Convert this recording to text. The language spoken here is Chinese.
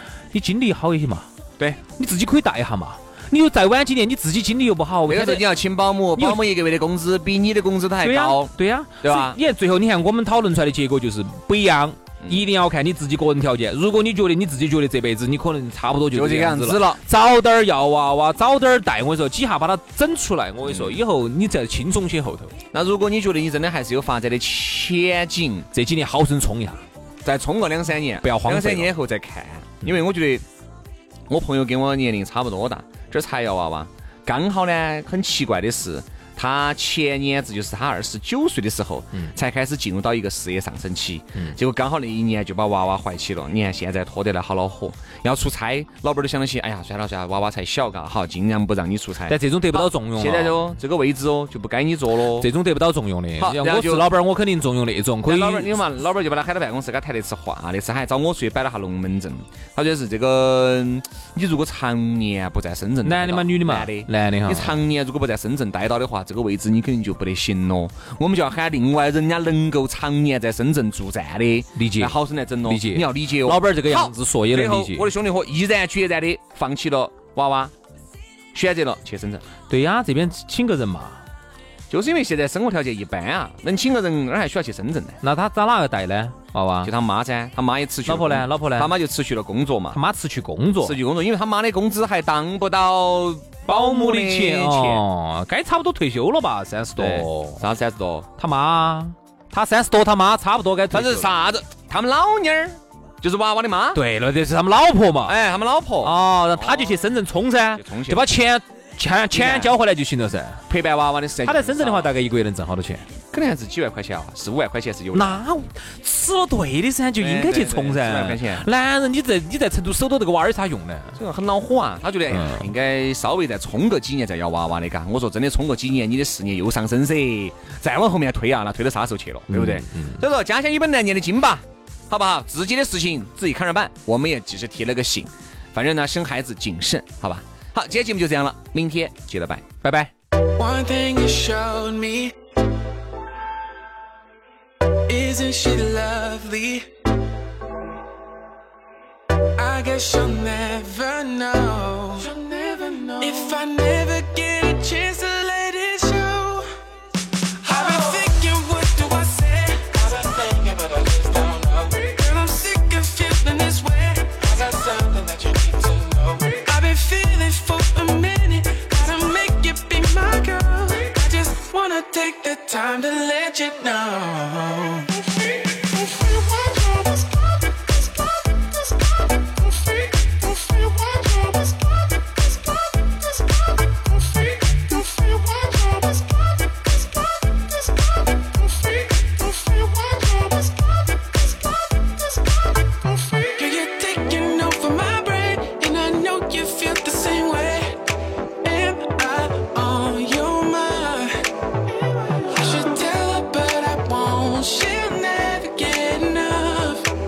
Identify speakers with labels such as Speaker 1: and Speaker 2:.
Speaker 1: 你精力好一些嘛，
Speaker 2: 嗯对，
Speaker 1: 你自己可以带一下嘛。你又再晚几年，你自己精力又不好，
Speaker 2: 那
Speaker 1: 为
Speaker 2: 个
Speaker 1: 啥
Speaker 2: 时
Speaker 1: 子
Speaker 2: 候你要请保姆，
Speaker 1: 你有
Speaker 2: 保姆一个月的工资比你的工资都还
Speaker 1: 对呀
Speaker 2: 高。，
Speaker 1: 对呀，
Speaker 2: 对吧
Speaker 1: 所以你看最后你看我们讨论出来的结果就是不一样，一定要看你自己个人条件。如果你觉得你自己觉得这辈子你可能差不多
Speaker 2: 就
Speaker 1: 这
Speaker 2: 这个样
Speaker 1: 子
Speaker 2: 子了，
Speaker 1: 早点儿要娃娃，早点儿带。我跟你说，几下把它整出来，我跟你
Speaker 2: 嗯
Speaker 1: 说，以后你再轻松些后头。
Speaker 2: 那如果你觉得你真的还是有发展的前景，
Speaker 1: 这几年好生冲一下，
Speaker 2: 再冲个两三年，
Speaker 1: 不要荒废嗯
Speaker 2: 两三年后再看，因为我觉得我朋友跟我年龄差不多大，这儿才要娃娃，刚好呢，很奇怪的是。他前年子就是他二十九岁的时候，
Speaker 1: 嗯
Speaker 2: 才开始进入到一个事业上升期，结果刚好那一年就把娃娃怀起了。你看现在拖得来好恼火，要出差，老伴儿都想得起，哎呀，算了算了，娃娃才小嘎，好，尽量不让你出差。
Speaker 1: 但这种得不到重用啊
Speaker 2: 现在哦，这个位置哦，就不该你坐了。
Speaker 1: 这种得不到重用的。
Speaker 2: 好
Speaker 1: 要
Speaker 2: 然后
Speaker 1: 我是
Speaker 2: 就
Speaker 1: 老板儿，我肯定重用那种可以。
Speaker 2: 老板，你嘛，老板就把他喊到办公室，跟他谈了一次话。那次还找我出去摆了下龙门阵。他就是这个，你如果常年不在深圳，
Speaker 1: 男的嘛，女的嘛，
Speaker 2: 男的。
Speaker 1: 男的哈
Speaker 2: 你。常年如果不在深圳待到的话，这个位置你肯定就不得行咯。我们就要喊另外人家能够常年在深圳驻站的，
Speaker 1: 理解
Speaker 2: 那好生来整咯。
Speaker 1: 理解
Speaker 2: 你要理解哦。
Speaker 1: 老板儿这个样子说也能
Speaker 2: 最后
Speaker 1: 理解
Speaker 2: 我的兄弟伙毅然决然的放弃了娃娃，选择了去深圳，
Speaker 1: 对呀，这边请个人嘛，
Speaker 2: 就是因为现在生活条件一般啊，能请个人哪儿还需要去深圳呢？
Speaker 1: 那他找哪个带呢？
Speaker 2: 嗯
Speaker 1: 娃娃
Speaker 2: 就，他妈噻，他妈也辞去了
Speaker 1: 老婆呢
Speaker 2: 工
Speaker 1: 老婆呢
Speaker 2: 他妈就辞去了工作嘛
Speaker 1: 他，妈辞去工作
Speaker 2: 辞，去工作，因为他妈的工资还当不到
Speaker 1: 保姆
Speaker 2: 的
Speaker 1: 的钱哦，该差不多退休了吧，三十
Speaker 2: 对
Speaker 1: 多，。
Speaker 2: 啥子三十多？
Speaker 1: 他妈，他三十多，他妈差不多该退
Speaker 2: 反
Speaker 1: 休
Speaker 2: 正
Speaker 1: 了。
Speaker 2: 啥子，他们老妞儿就是娃娃的妈，
Speaker 1: 对了，这是他们老婆嘛。
Speaker 2: 哎，他们老婆
Speaker 1: 哦，然后他就去深圳冲噻
Speaker 2: 就冲，去
Speaker 1: 就把钱
Speaker 2: 啊
Speaker 1: 钱钱交回来就行了噻。
Speaker 2: 陪伴娃娃的时间就
Speaker 1: 他
Speaker 2: 很少，
Speaker 1: 在深圳的话，大概一个月能挣好多钱？
Speaker 2: 可能还是几万块钱啊，四五万块钱是有的。
Speaker 1: 那吃了对的噻，就应该去
Speaker 2: 对对对
Speaker 1: 冲
Speaker 2: 几万块
Speaker 1: 噻
Speaker 2: 钱。
Speaker 1: 男人，你在你在成都守到这个娃儿有啥用呢？
Speaker 2: 这个很恼火啊，他觉得哎呀应该稍微再冲个几年再要娃娃的，嘎。我说真的，冲个几年，你的事业又上升噻，再往后面推啊，那推到啥时候去了，对不对？所以说，家乡有本难念的经吧，好不好？自己的事情自己看着办。我们也只是提了个醒，反正呢，生孩子谨慎，好吧？好，今天节目就这样了，明天接着拜。
Speaker 1: 拜拜。
Speaker 3: One thing you showed me Isn't she lovely? I guess you'll never know You'll never know If I never get a chance to let it show I've been thinking, what do I say? I've been thinking, but I just don't know Girl, I'm sick of feeling this way I got something that you need to know I've been feeling for a minute Gotta make it be my girl I just wanna take the time to let you know Girl, you're taking over my brain, and I know you feel the same way. Am I on your mind? I should tell her, but I won't. She'll never get enough.